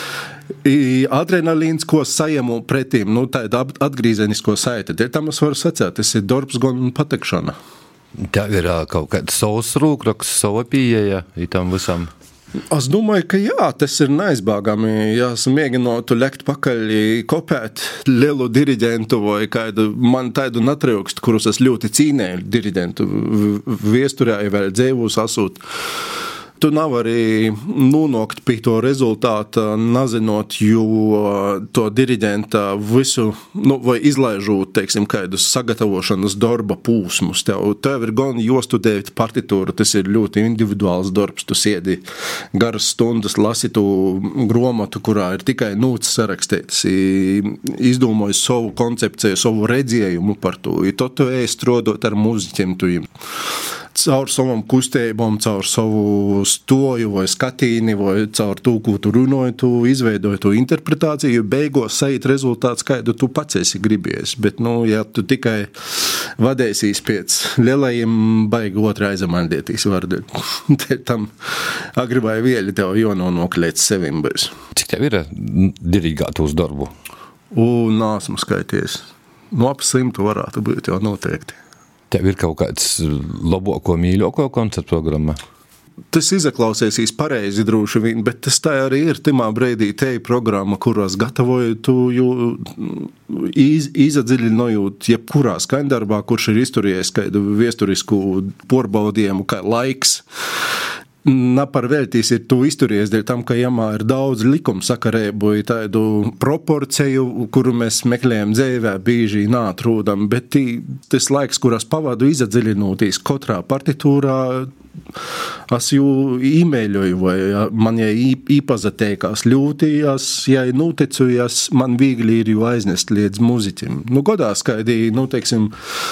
adrenalīns, ko saņemu pretīm, nu, tāda atgriezenisko saiti. Tam es varu sacīt, tas ir darbs gan patekšana. Tev ir kaut kāds savs rūkraksts, sava pieeja tam visam. Es domāju, ka jā, tas ir neizbēgami. Ja es mēģinātu lekt pakaļ, kopēt lielu diriģentu vai kādu man tādu natriukstu, kurus es ļoti cīnēju, diriģentu viesturē, vēl dzīvus asūt tu nevari nonākt pie to rezultāta, nezinot, jo to diriģenta visu, nu, vai izlaižot, teiksim, kādus sagatavošanas darba pūsmus. Tev, tev ir gan jostudēt partitūru, tas ir ļoti individuāls darbs. Tu sēdi garas stundas, lasi to gromatu, kurā ir tikai nūts sarakstīts, izdomāji savu koncepciju, savu redzējumu par to. I to tu ej strādāt ar muziķiem. Tu caur savām kustībām, caur savu stoju vai skatīni, vai caur to, ko tu runāji, tu izveidoji to interpretāciju. Beigās sajūt rezultāts, kādu tu pats esi gribējis. Bet, nu, ja tu tikai vadīsies pēc lielajiem, baigi otrā aizamandētīs vārdu, tad tam agri vai vieli tev jānonāk līdz sevim. Bez. Cik tev ir dirigāt uz darbu? Un nāsmu skaities. No nu, ap simtu varētu būt jau noteikti. Tev ir kaut kāds labāko, mīļāko koncertu programma? Tas izklausīsies pareizi, droši vien, bet tas tā arī ir. Timā brīdī te ir programma, kurās gatavoju tu iz, izadziļinojot jebkurā skaņdarbā, kurš ir izturējis kādu viesturisku porbaudījumu, kā laiks. Naparvēltīs ir tu izturies dēļ tam, ka jamā ir daudz likuma sakarēbu, tādu proporciju, kuru mēs meklējam dzīvē, bieži nātrūdam, bet tī, tas laiks, kuras pavadu izadziļinoties katrā partitūrā, Es jau īmēļoju, vai man ja īpazateikās ļoti, es, ja nuticu, es man viegli ir jau aiznest līdz muziķim. Nu, godā skaidī, nu, teiksim,